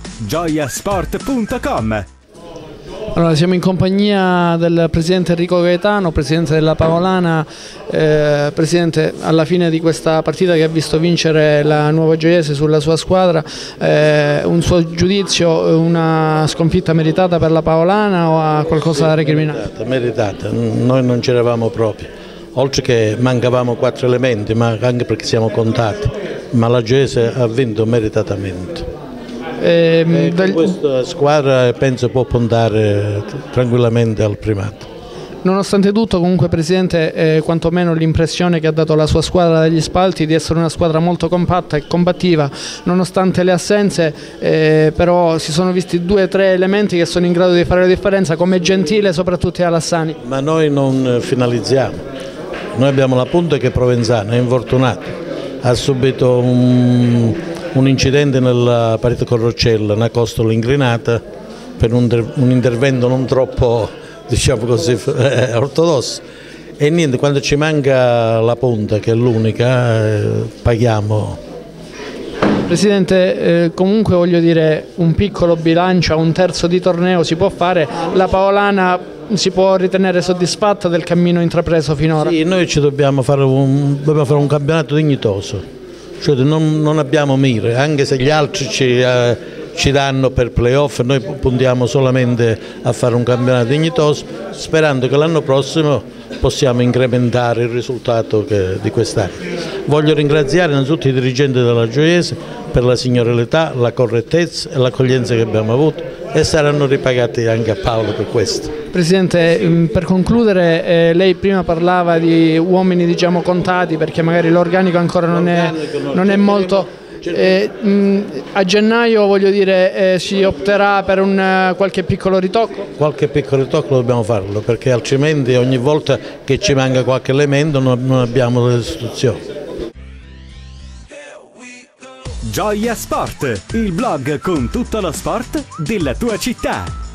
gioiasport.com allora, siamo in compagnia del presidente Enrico Gaetano, presidente della Paolana, eh, presidente alla fine di questa partita che ha visto vincere la Nuova Gioiese sulla sua squadra, eh, un suo giudizio, una sconfitta meritata per la Paolana o ha qualcosa da recriminare? Meritata, meritata, noi non c'eravamo proprio, oltre che mancavamo quattro elementi, ma anche perché siamo contati, ma la Gioiese ha vinto meritatamente. Eh, del... Questa squadra penso può puntare tranquillamente al primato. Nonostante tutto, comunque Presidente, eh, quantomeno l'impressione che ha dato la sua squadra degli spalti di essere una squadra molto compatta e combattiva, nonostante le assenze, eh, però si sono visti due o tre elementi che sono in grado di fare la differenza, come Gentile soprattutto e Alassani. Ma noi non finalizziamo, noi abbiamo la punta che è Provenzano, è infortunato, ha subito un un incidente nella parete con Roccella, una costola inclinata per un, un intervento non troppo diciamo così, eh, ortodosso. E niente, quando ci manca la punta che è l'unica eh, paghiamo. Presidente, eh, comunque voglio dire un piccolo bilancio, un terzo di torneo si può fare, la Paolana si può ritenere soddisfatta del cammino intrapreso finora? Sì, noi dobbiamo fare un, dobbiamo fare un campionato dignitoso cioè non, non, abbiamo mire, anche se gli altri ci, eh, ci danno per playoff, noi puntiamo solamente a fare un campionato dignitoso, sperando che l'anno prossimo possiamo incrementare il risultato che, di quest'anno. Voglio ringraziare innanzitutto i dirigenti della Gioiese per la signorilità, la correttezza e l'accoglienza che abbiamo avuto e saranno ripagati anche a Paolo per questo. Presidente, mm, per concludere, eh, lei prima parlava di uomini diciamo, contati perché magari l'organico ancora non è, non è molto... Eh, mh, mm, a gennaio voglio dire eh, si opterà per un, uh, qualche piccolo ritocco? Qualche piccolo ritocco dobbiamo farlo perché altrimenti ogni volta che ci manca qualche elemento non, non abbiamo le istituzioni. Gioia Sport, il blog con tutto lo sport della tua città